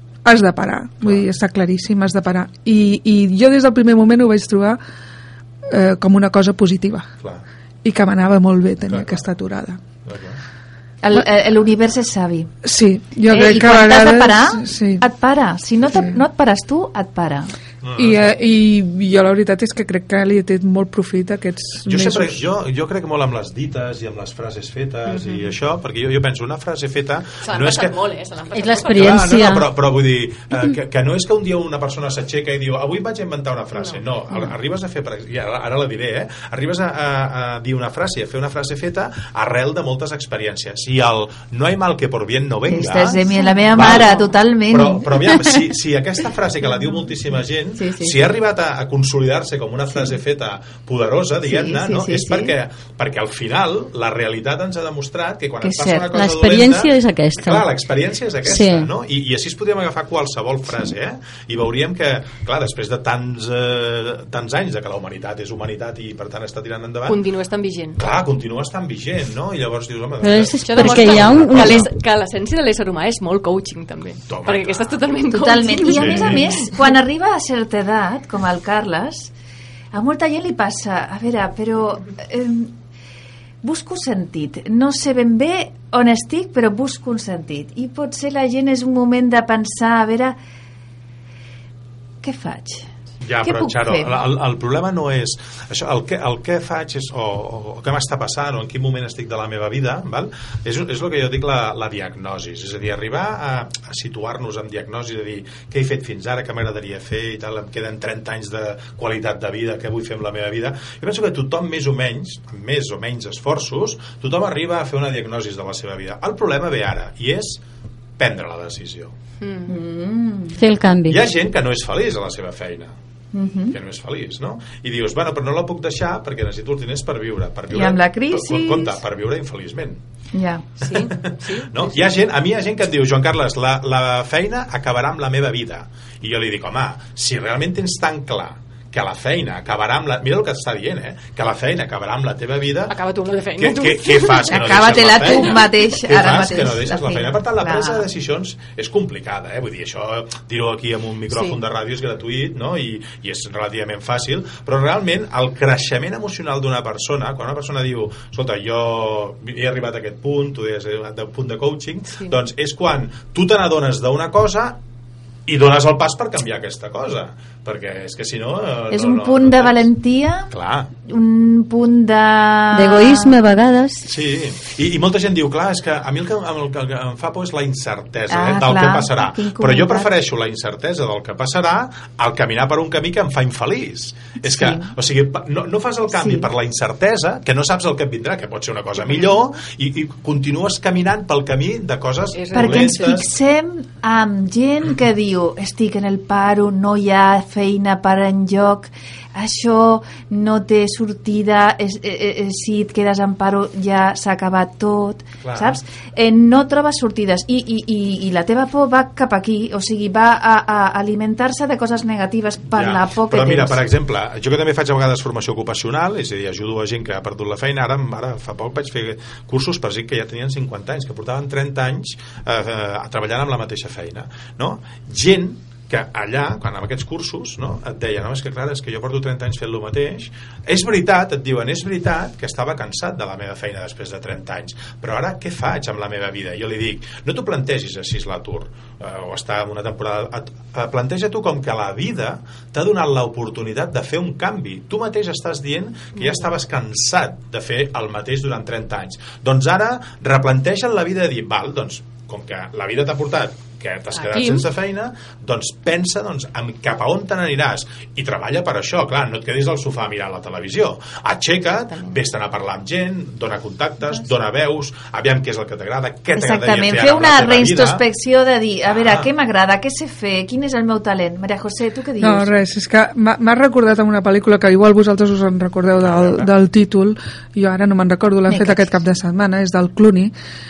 has de parar. Vull dir, està claríssim, has de parar. I, I jo des del primer moment ho vaig trobar eh, com una cosa positiva. Clar, I que m'anava molt bé tenir Clar, clar. aquesta aturada. clar, clar. El- eh, L'univers és savi. Sí, jo eh? crec I que a quan t'has vegades... de parar, Sí. et para. Si no, te, no et pares tu, et para. I, eh, I jo la veritat és que crec que li he tret molt profit aquests Jo, mesos. sempre, jo, jo crec molt amb les dites i amb les frases fetes i això, perquè jo, jo penso, una frase feta no és que... molt, eh? És l'experiència. No, no, però, però vull dir eh, que, que no és que un dia una persona s'aixeca i diu avui vaig a inventar una frase, no, no. arribes a fer per i ara, ara la diré, eh? arribes a, a, a dir una frase, a fer una frase feta arrel de moltes experiències i el no hay mal que por bien no venga és de mi, la meva Val. mare, totalment. però, però aviam, si, si aquesta frase que la diu moltíssima gent Sí, sí. si ha arribat a, a consolidar-se com una frase feta poderosa, diguem-ne, Sí, sí, no? sí, és sí. perquè, perquè al final la realitat ens ha demostrat que quan Que et passa cert. una cosa L'experiència dolenta, és aquesta. Clar, l'experiència és aquesta, Sí. no? I, I així es podríem agafar qualsevol frase, eh? I veuríem que, clar, després de tants, eh, tants anys de que la humanitat és humanitat i per tant està tirant endavant, Continues tan vigent. clar, continua estant vigent, no? I llavors dius, home... Però doncs, Això perquè hi ha un... una... que l'essència de l'ésser humà és molt coaching, també. Home, perquè aquesta és totalment, Totalment. coaching. I a Sí. més a més, quan arriba a certa edat, com el Carles, a molta gent li passa, a veure, però eh, busco sentit. No sé ben bé on estic, però busco un sentit. I potser la gent és un moment de pensar, a veure, què faig? Ja, Què però puc Xaro, fer? el, el problema no és això, el que, el que faig és, o, o, o què m'està passant o en quin moment estic de la meva vida val? És, és el que jo dic la, la diagnosi és a dir, arribar a, a situar-nos en diagnosi de dir què he fet fins ara, què m'agradaria fer i tal, em queden 30 anys de qualitat de vida, què vull fer amb la meva vida jo penso que tothom més o menys amb més o menys esforços, tothom arriba a fer una diagnosi de la seva vida el problema ve ara i és prendre la decisió Fer el canvi. hi ha gent que no és feliç a la seva feina que no és feliç, no? I dius, bueno, però no la puc deixar perquè necessito els diners per viure. Per viure I amb la crisi- Per, compte, per viure infeliçment. Ja. Sí, sí. No? Hi ha gent, a mi hi ha gent que et diu, Joan Carles, la, la feina acabarà amb la meva vida. I jo li dic, home, si realment tens tan clar que la feina acabarà amb la... Mira el que està dient, eh? Que la feina acabarà amb la teva vida... Acaba tu amb la feina, Què, què, què fas? Que no Acaba-te-la deixes la tu mateix, Què ara fas mateix, que no deixes la la feina? Per tant, la Clar. presa de decisions és complicada, eh? Vull dir, això dir-ho aquí amb un micròfon Sí. de ràdio és gratuït, no? I, I és relativament fàcil, però realment el creixement emocional d'una persona, quan una persona diu, escolta, jo he arribat a aquest punt, tu deies, he arribat a un punt de coaching, Sí. doncs és quan tu te n'adones d'una cosa i dones el pas per canviar aquesta cosa perquè és que si no... eh, És no, un no, punt no de tens- valentia, Clar, un punt de... D'egoisme a vegades. Sí, I, i molta gent diu, clar, és que a mi el que, el que em fa por és la incertesa Ah, eh, del clar, que passarà. Però jo prefereixo la incertesa del que passarà al caminar per un camí que em fa infeliç. És que, o sigui, no, no fas el canvi Sí. per la incertesa, que no saps el que et vindrà, que pot ser una cosa millor, i, i continues caminant pel camí de coses És Perquè ens dolentes. fixem amb gent que diu estic en el paro, no hi ha feina per enlloc, això no té sortida, és, eh, eh, si et quedes en paro ja s'ha acabat tot, Clar. saps? Eh, no trobes sortides i, i, i, i la teva por va cap aquí, o sigui, va a, a alimentar-se de coses negatives per Ja, la por que però mira, tens. per exemple, jo que també faig a vegades formació ocupacional, és a dir, ajudo a gent que ha perdut la feina, ara, ara fa poc vaig fer cursos per gent que ja tenien 50 anys, que portaven 30 anys eh, eh, treballant amb la mateixa feina, no? Gent que allà, quan amb aquests cursos, no, et deien, no, és que clar, és que jo porto 30 anys fent el mateix. És veritat, et diuen, és veritat que estava cansat de la meva feina després de 30 anys, però ara què faig amb la meva vida? Jo li dic, no t'ho plantegis així l'atur, eh, o estar en una temporada... Eh, planteja tu com que la vida t'ha donat l'oportunitat de fer un canvi. Tu mateix estàs dient que ja estaves cansat de fer el mateix durant 30 anys. Doncs ara replanteja la vida de dir, val, doncs, com que la vida t'ha portat que t'has quedat Aquí. sense feina, doncs pensa doncs, en cap a on te n'aniràs i treballa per això, clar, no et quedis al sofà mirant la televisió, aixeca't vés-te'n a parlar amb gent, dona contactes dona veus, aviam què és el que t'agrada què t'agradaria Exactament, fer fer una reintrospecció de dir, a veure, Ah. què m'agrada, què sé fer, quin és el meu talent? Maria José, tu què dius? No, res, és que m'ha recordat en una pel·lícula que igual vosaltres us en recordeu del, del títol, jo ara no me'n recordo, l'han fet aquest cap de setmana, és del Clooney,